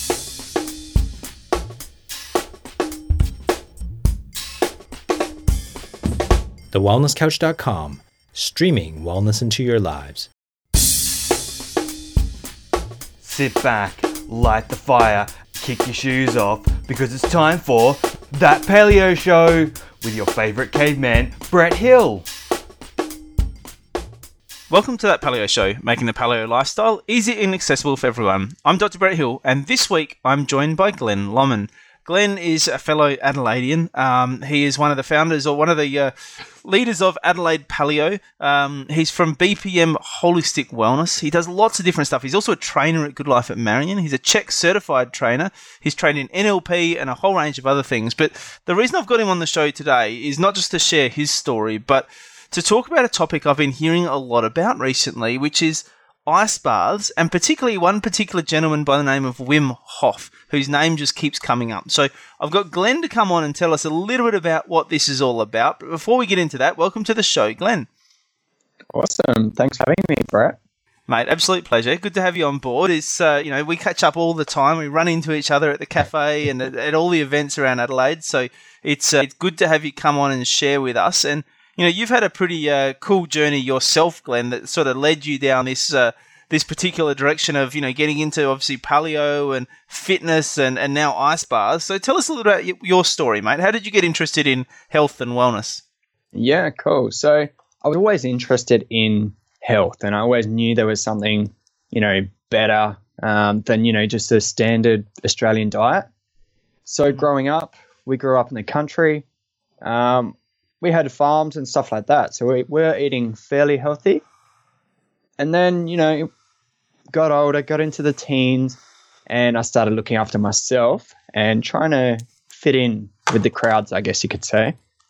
TheWellnessCouch.com, streaming wellness into your lives. Sit back, light the fire, kick your shoes off, because it's time for That Paleo Show with your favourite caveman, Brett Hill. Welcome to that Paleo Show, making the paleo lifestyle easy and accessible for everyone. I'm Dr. Brett Hill, and this week I'm joined by Glenn Lommen. Glenn is a fellow Adelaidean. Um, he is one of the founders or one of the uh, leaders of Adelaide Paleo. Um, he's from BPM Holistic Wellness. He does lots of different stuff. He's also a trainer at Good Life at Marion. He's a CHEK certified trainer. He's trained in NLP and a whole range of other things. But the reason I've got him on the show today is not just to share his story, but to talk about a topic I've been hearing a lot about recently, which is ice baths, and particularly one particular gentleman by the name of Wim Hof, whose name just keeps coming up. So I've got Glenn to come on and tell us a little bit about what this is all about. But before we get into that, welcome to the show, Glenn. Awesome. Thanks for having me, Brett. Mate, absolute pleasure. Good to have you on board. It's uh, you know we catch up all the time. We run into each other at the cafe and at, at all the events around Adelaide. So it's uh, it's good to have you come on and share with us. And you know you've had a pretty uh, cool journey yourself, Glenn, that sort of led you down this uh, this particular direction of you know getting into obviously paleo and fitness and, and now ice baths. So tell us a little about your story, mate. How did you get interested in health and wellness? Yeah, cool. So I was always interested in health, and I always knew there was something you know better um, than you know just a standard Australian diet. So mm-hmm. growing up, we grew up in the country. Um, we had farms and stuff like that, so we were eating fairly healthy. And then you know got older, got into the teens, and I started looking after myself and trying to fit in with the crowds, I guess you could say.